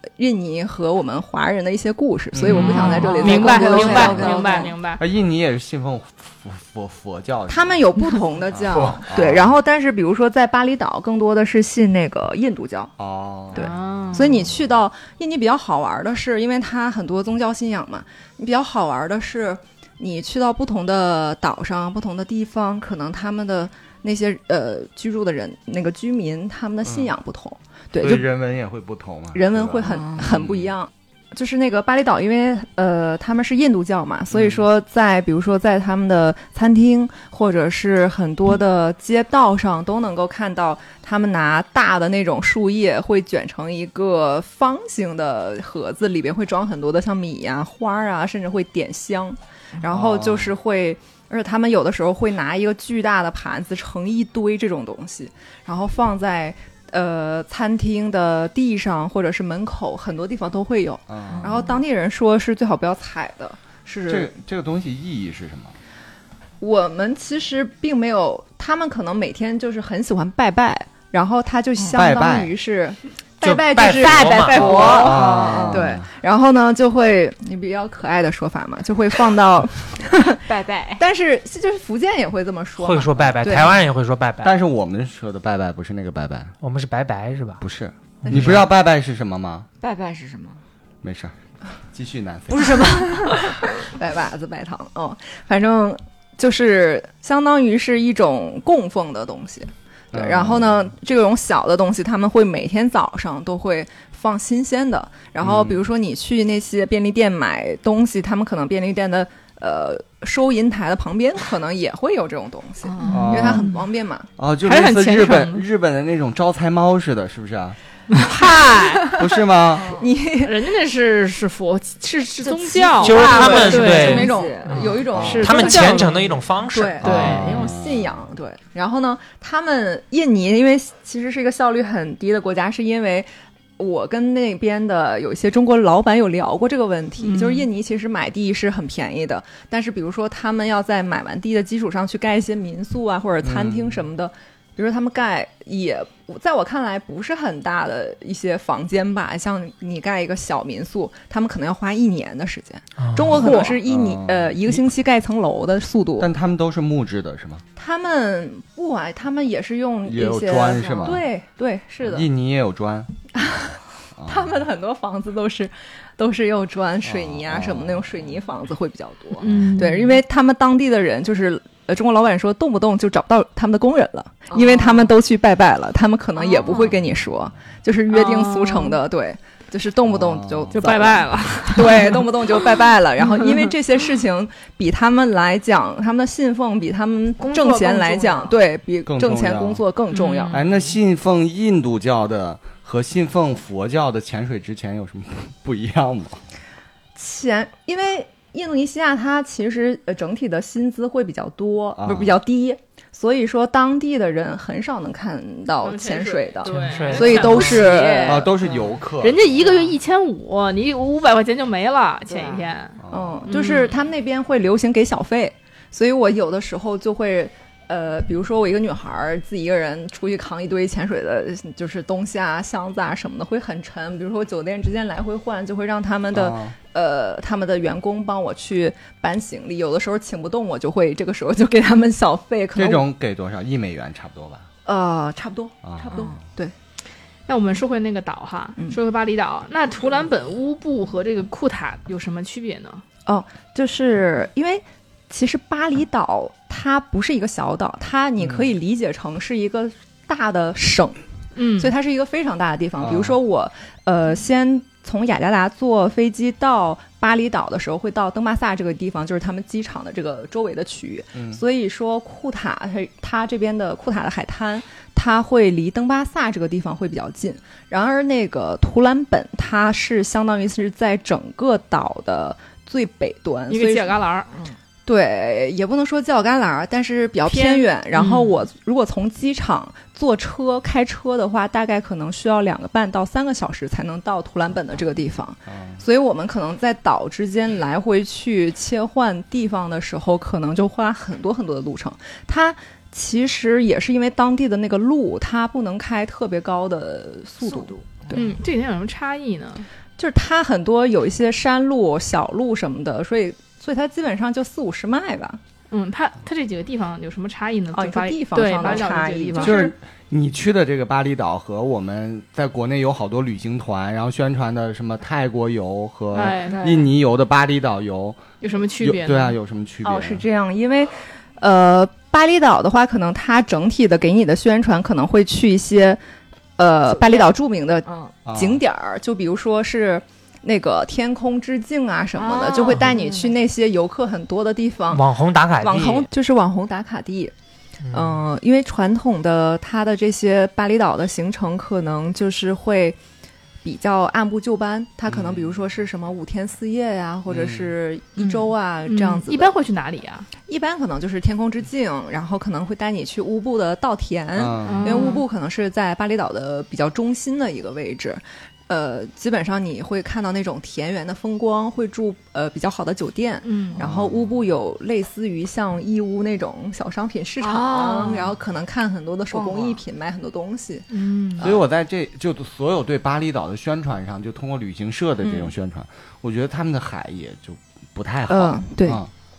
印尼和我们华人的一些故事，所以我不想在这里做嗯明白，更多的明白，介绍明白，明白。啊，印尼也是信奉佛佛佛教，他们有不同的教啊，对，然后但是比如说在巴厘岛，更多的是信那个印度教，哦，对啊所以你去到印尼比较好玩的是，因为它很多宗教信仰嘛，你比较好玩的是，你去到不同的岛上、不同的地方，可能他们的那些呃居住的人、那个居民，他们的信仰不同，对，所就以人文也会不同嘛，人文对吧会很嗯很不一样。就是那个巴厘岛，因为呃他们是印度教嘛，所以说在比如说在他们的餐厅或者是很多的街道上都能够看到，他们拿大的那种树叶会卷成一个方形的盒子，里边会装很多的像米呀、花儿啊，甚至会点香，然后就是会。而且他们有的时候会拿一个巨大的盘子盛一堆这种东西，然后放在呃餐厅的地上或者是门口，很多地方都会有。嗯然后当地人说是最好不要踩的，这是个这个东西意义是什么？我们其实并没有，他们可能每天就是很喜欢拜拜，然后他就相拜拜当于是。就拜拜就是佛嘛拜佛，啊哦对，然后呢就会你比较可爱的说法嘛，就会放到， 拜拜。但是就是福建也会这么说嘛，会说拜拜，对台湾人也会说拜拜，但是我们说的拜拜不是那个拜拜，我们是拜拜是吧？不是，那你是不知道拜拜是什么吗？拜拜是什么？没事儿，继续南非。不是什么，拜把子拜堂，哦，反正就是相当于是一种供奉的东西。对，嗯然后呢，这种小的东西他们会每天早上都会放新鲜的。然后嗯比如说你去那些便利店买东西，他们可能便利店的呃收银台的旁边可能也会有这种东西，嗯哦，因为它很方便嘛。哦，就还是类很似虔日本诚日本的那种招财猫似的，是不是啊？嗨， 不是吗？你人家那是是佛，是是就宗奇教，啊就是哦他们对就对那种嗯有一种是他们宗教虔诚的一种方式。啊对哦对，一种信仰对。然后呢，他们印尼因为其实是一个效率很低的国家，是因为。我跟那边的有一些中国老板有聊过这个问题，嗯就是印尼其实买地是很便宜的，嗯但是比如说他们要在买完地的基础上去盖一些民宿啊或者餐厅什么的，比如说他们盖也，在我看来不是很大的一些房间吧，像你盖一个小民宿，他们可能要花一年的时间。啊中国可能是一年哦呃一个星期盖一层楼的速度。但他们都是木质的，是吗？他们不啊，他们也是用也有一些砖是吗？，对对是的，印尼也有 砖。啊他们很多房子都是都是用砖、水泥啊哦什么那种水泥房子会比较多。嗯，对，因为他们当地的人就是。呃，中国老板说，动不动就找不到他们的工人了，哦因为他们都去拜拜了，他们可能也不会跟你说，就是约定俗成的，对，就是动不动就哦哦就拜拜了，了，对，动不动就拜拜了。然后，因为这些事情比他们来讲，他们的信奉比他们工作挣钱更来重讲要，对比更挣重钱要工作更重要。嗯哎，那信奉印度教的和信奉佛教的潜水之前有什么 不一样吗？前，因为印度尼西亚它其实呃整体的薪资会比较多，啊不是比较低，所以说当地的人很少能看到能潜潜水的，潜水对，所以都是对啊，都是嗯游客。人家一个月一千五，你五百块钱就没了，前一天。啊嗯，就是他们那边会流行给小费，所以我有的时候就会。呃，比如说我一个女孩儿自己一个人出去扛一堆潜水的，就是东西啊、箱子啊什么的，会很沉。比如说我酒店之间来回换，就会让他们的、啊呃，他们的员工帮我去搬行李，有的时候请不动，我就会这个时候就给他们小费，可能这种给多少？一美元差不多吧。呃差不多，啊，差不多，嗯对，那我们说回那个岛哈，嗯说回巴厘岛，那图兰本乌布和这个库塔有什么区别呢？就是因为其实巴厘岛它不是一个小岛，它你可以理解成是一个大的省，嗯，所以它是一个非常大的地方。啊比如说我呃先。从雅加达坐飞机到巴厘岛的时候，会到登巴萨这个地方，就是他们机场的这个周围的区域。嗯所以说库塔它它这边的库塔的海滩，它会离登巴萨这个地方会比较近。然而那个图兰本，它是相当于是在整个岛的最北端，一所个以犄角旮旯儿，对，也不能说犄角旮旯儿，但是比较偏偏远。然后嗯我如果从机场坐车开车的话，大概可能需要两个半到三个小时才能到图兰本的这个地方。啊所以我们可能在岛之间来回去切换地方的时候，可能就花很多很多的路程。它其实也是因为当地的那个路，它不能开特别高的速度，对嗯，这里面有什么差异呢？就是它很多有一些山路、小路什么的，所以所以它基本上就四五十迈吧。嗯，它它这几个地方有什么差异呢？哦就巴你说厘地方对上的巴厘岛这差几个异地啊方，嗯就是你去的这个巴厘岛和我们在国内有好多旅行团，然后宣传的什么泰国游和哎，嗯印尼游的巴厘岛游，有什么区有别呢？对啊，有什么区别？哦，是这样，因为呃，巴厘岛的话，可能它整体的给你的宣传可能会去一些呃巴厘岛著名的嗯，啊景点儿，就比如说是。那个天空之镜啊什么的，啊就哦会带你去那些游客很多的地方，网红打卡地，网红就是网红打卡地。嗯、因为传统的它的这些巴厘岛的行程，可能就是会比较按部就班。它可能嗯比如说是什么五天四夜呀、或者嗯是一周啊、这样子的。嗯一般会去哪里啊？一般可能就是天空之镜，然后可能会带你去乌布的稻田，嗯因为乌布可能是在巴厘岛的比较中心的一个位置。呃，基本上你会看到那种田园的风光，会住呃比较好的酒店。嗯，然后乌布有类似于像义乌那种小商品市场，哦然后可能看很多的手工逛艺逛品，卖很多东西。啊嗯，所以我在这就所有对巴厘岛的宣传上，就通过旅行社的这种嗯宣传，我觉得他们的海也就不太好。嗯，对啊